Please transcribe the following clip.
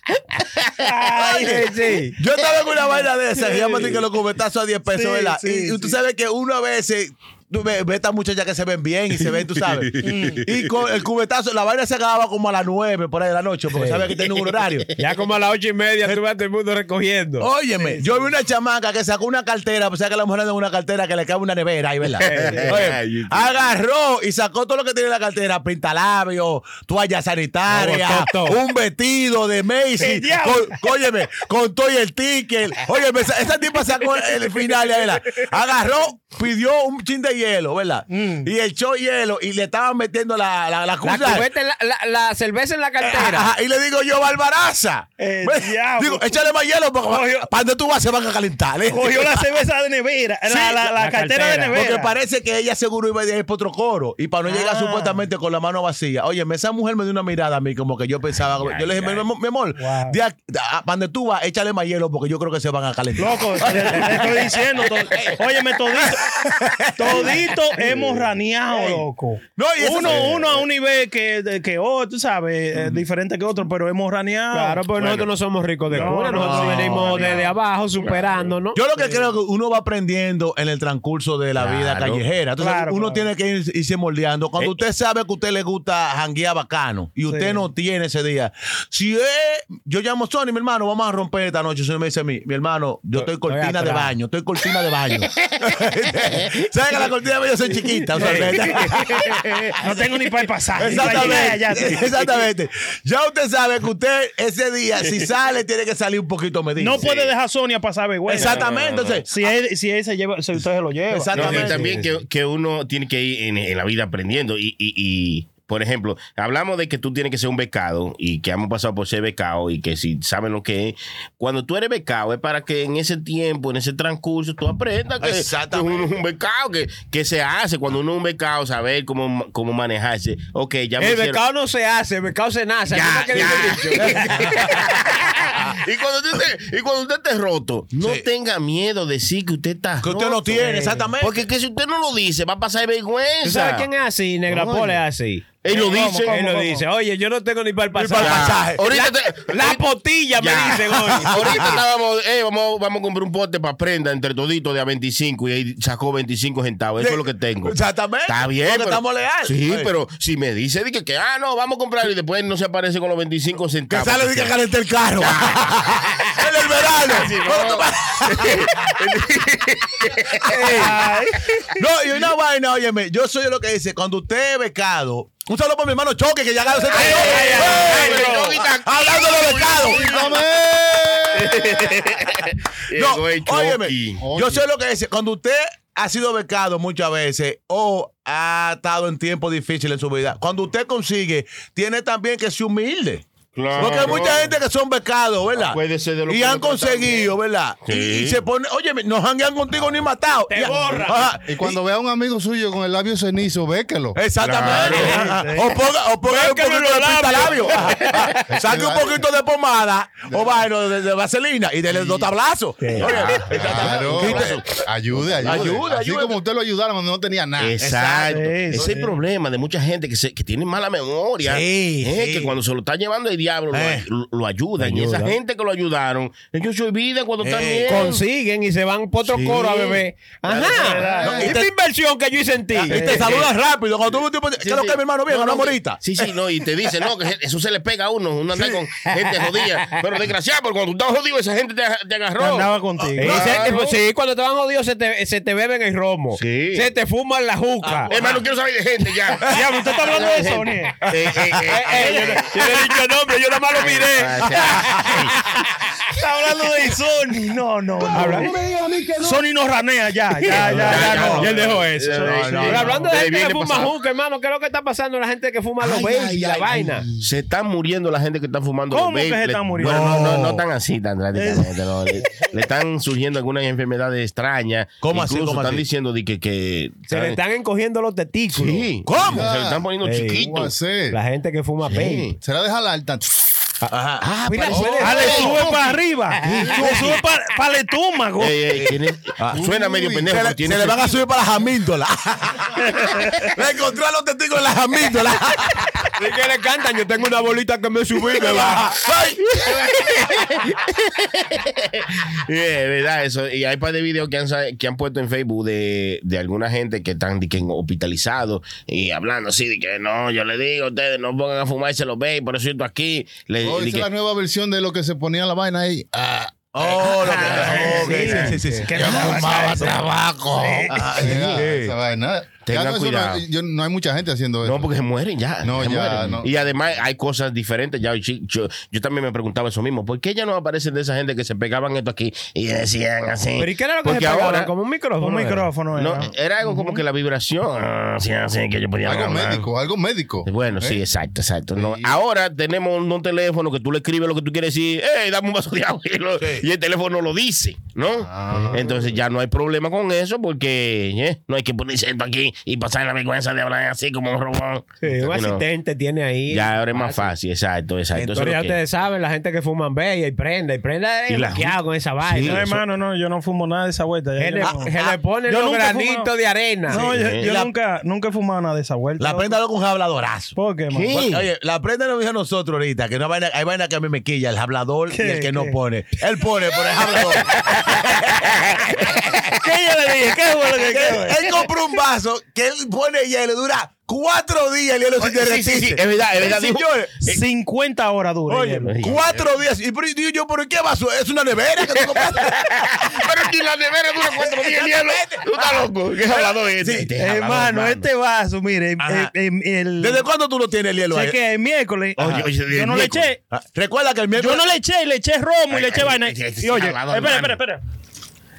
Ay, Sí. Yo estaba en una vaina de esas, ya me que los cubetazos a 10 pesos, Sí, ¿verdad? sí, y, y tú sí. sabes que uno a veces tú ve, ve estas muchachas que se ven bien y se ven, tú sabes. Mm. y con el cubetazo, la vaina se acababa como a las 9 por ahí de la noche, porque sabes que tiene un horario. Ya como a las ocho y media tú vas todo el mundo recogiendo. Oh, Óyeme, yo vi una chamaca que sacó una cartera, pues sabes que la mujer anda en una cartera que le cabe una nevera ahí, ¿verdad? Oye, agarró y sacó todo lo que tiene en la cartera, pintalabios, toalla sanitaria, No, botó todo. un vestido de Macy, El diablo. con, óyeme, con todo y el ticket. Óyeme, esa, esa tipa sacó el final, ¿verdad? Agarró, pidió un chin de hielo, ¿verdad? Mm. Y echó hielo y le estaban metiendo la, la, la La, cosa- cubeta en la, la- la cerveza en la cartera. Ajá, y le digo yo, Barbaraza. El Ve, diablo. Digo, échale más hielo porque Cogió- para donde tú vas se van a calentar. ¿eh? Cogió la cerveza de nevera, la, la, la la cartera de cartera. nevera. Porque parece que ella seguro iba a ir por otro coro. Y para no llegar Ah. supuestamente con la mano vacía. Oye, esa mujer me dio una mirada a mí como que yo pensaba. yo le dije, mi amor, mi amor, Wow. de aquí- a- a- para donde tú vas, échale más hielo porque yo creo que se van a calentar. Loco, te, te estoy diciendo. to- óyeme, todito, todito Todito hemos raneado, loco. No, y eso uno, sí. uno a un nivel que, de- que otro, tú sabes, eh, diferente que otro, pero hemos raneado. Claro, pero nosotros no somos ricos de No, cuna, no, nosotros no, venimos no. desde abajo superando, ¿no? Yo lo que creo que uno va aprendiendo en el transcurso de la vida callejera. Entonces, Claro, uno claro. Eh, tiene que ir- irse moldeando. Cuando usted sabe que a usted le gusta janguear bacano y usted Sí. no tiene ese día. Si es- yo llamo a Sony, mi hermano, vamos a romper esta noche. Sony me dice a mí, mi hermano, yo estoy cortina de atrás. baño, estoy cortina de baño. ¿Sabes que la cortina de baño son chiquitas? usualmente? no tengo ni para el pasaje. Ya, ya, Exactamente. ya. Exactamente. Ya usted sabe que usted ese día, si sale, tiene que salir un poquito medido. No puede dejar a Sonia pasar vergüenza. Exactamente. Entonces, Si él, si él se lleva, si usted se lo lleva. Ah, Exacto. No, y Exactamente. también que, que uno tiene que ir en, en la vida aprendiendo y, y- y, por ejemplo, hablamos de que tú tienes que ser un becado y que hemos pasado por ser becado y que si saben lo que es, cuando tú eres becado es para que en ese tiempo, en ese transcurso, tú aprendas que, que uno es un becado, que, que se hace cuando uno es un becado, saber cómo, ma- cómo manejarse. Ok, ya me El hicieron- mercado no se hace, el mercado se nace. Ya, ¿no es que dice ya. el dicho? y cuando usted te- y cuando usted esté roto, no Sí. tenga miedo de decir que usted está que usted roto. no tiene, exactamente. Porque que si usted no lo dice, va a pasar ¿Tú vergüenza. sabes quién es así? Negra Coño. Pola es así. Él lo ¿Cómo, dice. cómo, Él lo dice, oye, yo no tengo ni para el pasaje. pa'l pasaje. Ahorita La- te- La ahorita- potilla me Ya. dicen hoy. Ahorita estábamos, eh, vamos, vamos a comprar un pote para prenda entre todito de a 25 y ahí sacó 25 centavos. Eso Sí, es lo que tengo. exactamente. Está bien. Porque pero- estamos leales. Sí, Sí. pero si me dice di que, que, ah, no, vamos a comprar y después no se aparece con los 25 Que centavos. sale de que calenté el carro. en el verano. Sí, Vamos a no. tomar- no, y una vaina, óyeme, yo soy lo que dice, cuando usted es becado, un saludo para mi hermano Choque, que ya ganó ese ay, ay, ¡Ey! ay, ay, Hablando de becado. Llegó No, el óyeme, Eh, Chucky. yo sé lo que dice. Cuando usted ha sido becado muchas veces o ha estado en tiempos difíciles en su vida, cuando usted consigue, tiene también que ser humilde. Claro. Porque hay mucha gente que son becados, ¿verdad? Acuérdese Ah, de lo y que han nosotros conseguido, ¿verdad? Sí. Y, y se pone, oye, no janguean contigo ni matado. Te Y- borran. Ajá. Y cuando vea a un amigo suyo con el labio cenizo, véquelo. Exactamente. O ponga, o ponga un Bésquelo en poquito de los pintalabio. Ajá. Ajá. Saque un Claro. poquito de pomada o vaino de, de vaselina y dele dos tablazos. Oye, Claro. Ayude, ayude. Ayude, Así ayude. como usted lo ayudaron cuando no tenía nada. Exacto. Exacto. Ese es el problema de mucha gente que, se, que tiene mala memoria. Sí, Eh, sí. Que cuando se lo está llevando el diablo, lo- Eh. lo, lo ayudan. Y esa gente que lo ayudaron, ellos se olvidan cuando están Eh, bien. Consiguen y se van por otro Sí. coro a beber. Ajá. No, y Esta te- inversión que yo hice en ti. Y te saludas rápido. Cuando tú ves un tipo, ¿qué Sí, es lo sí. que es, mi hermano? Bien, No, no, una que- morita. Sí, sí, no, y te dicen, no, que eso se le pega a uno, uno anda con gente jodida. Pero desgraciado, porque cuando tú estás jodido, esa gente te, te agarró. Andaba contigo. Y Claro. se- pues sí, cuando te van jodidos se te, se te beben el romo. Sí. Ah, Se te fuman la juca. Hermano, quiero saber de gente ya. Ya, usted está hablando de Sony. Eh, eh, eh, Eh, eh, Ah, yo, no- yo no he dicho nombre, yo nada más lo miré. Está hablando de Sony. No, no. no. Sony nos ranea ya, ya, ya, Ya, ya, ya, no. Y él dejó eso. ya, Sí, no, sí. no, Pero hablando de Ahí gente que viene fuma pasado. juca, hermano, ¿qué es lo que está pasando? La gente que fuma los Ay, baby ay, y la ay, vaina. ay. Se están muriendo la gente que está fumando. ¿Cómo los que se vape. están muriendo? Bueno, no, no, No. no tan así, tan drásticamente. no. Le, le están surgiendo algunas enfermedades extrañas. ¿Cómo así, Incluso cómo están así? diciendo de que, que Se le están encogiendo los testículos. Sí. ¿Cómo? Se le están poniendo Ey. ¿Cómo chiquitos. hacer? La gente que fuma Sí. baby. ¿Será dejar la alta? Ajá. Mira, suele- Ah, le Oh, sube oh, para arriba. Le sube para el estómago. Ey, ey, tiene- suena medio Uy. pendejo. Ah. Se pero le, tiene se le van a sentido. subir para las amíndolas. le encontré a los testigos en las amíndolas. ¿Y qué le cantan? Yo tengo una bolita que me subí y me baja. Ay. Sí, es verdad, eso. Y hay par de videos que han, sa- que han puesto en Facebook de, de alguna gente que están de que, hospitalizados y hablando así de que no, yo le digo a ustedes, no pongan a fumarse los veis, por eso yo estoy aquí. Le, Oh, de esa es que- la nueva versión de lo que se ponía la vaina ahí. Ah, Oh, lo Ah, que sí, sí, sí, sí, sí. Que Yo no pasa fumaba eso. tabaco. Ah, sí. era esa vaina. Tengan Ya no, eso cuidado. no- yo- no hay mucha gente haciendo eso. No, porque se mueren ya. No, se ya, mueren. no. Y además hay cosas diferentes. Ya, yo, yo- yo también me preguntaba eso mismo. ¿Por qué ya no aparecen de esa gente que se pegaban esto aquí y decían así? ¿Pero y qué era lo que Porque se pegaba? ahora- Como un micrófono. Un era. micrófono. No, era. era algo como que la vibración. ah, Así, así, que yo podía Algo hablar. médico, algo médico. Bueno, sí, ¿Eh? exacto, exacto. No, ahora tenemos un, un teléfono que tú le escribes lo que tú quieres decir, hey, dame un vaso de agua y, lo- y el teléfono lo dice. ¿no? Ah. Entonces ya no hay problema con eso porque eh, no hay que ponerse esto aquí y pasar la vergüenza de hablar así como un robot. Sí, un You know, asistente tiene ahí. Ya ahora es más fácil, exacto, exacto. Eso Entonces ya es lo que- ustedes saben, la gente que fuman bella y prenda, y prenda Y es la- bloqueado con esa No, vaina. hermano, no, yo no fumo nada de esa vuelta. ya Se le, yo no. se le ponen Yo los nunca he fumado. granitos de arena. No, yo, yo La- nunca, nunca he fumado nada de esa vuelta. La prenda loco es un habladorazo. ¿Por qué, man? Porque, Oye, la prenda lo dijo a nosotros ahorita, que no hay vaina, hay vaina que a mí me quilla, el hablador y ¿Qué? el que no ¿Qué? pone. Él pone, pero es hablador. ¿Qué yo le dije? ¿Qué fue lo que- qué fue? él compró un vaso que él pone hielo, dura cuatro días el hielo Sí, sin sí, derretirse. sí, es verdad, es Sí, verdad. dijo- señores. 50 horas dura. Oye, eh, hielo. cuatro días. Y pero yo digo yo, ¿pero qué vaso? ¿Es una nevera que tú compraste? Pero ni la nevera dura cuatro días el hielo. Tú estás loco. ¿Qué hablado es este? Sí, Este es hablador, hermano, hermano. este vaso, mire, Ajá. eh, eh, el, ¿Desde cuándo tú no tienes el hielo ahí? sé que el miércoles Oye, ajá, oye, yo el no le miércoles. eché, Ah, Recuerda que el yo miércoles. no le eché, le eché romo y le Ay, eché ay, vaina. ese- ese Y oye, salado, espera, hermano. espera, espera.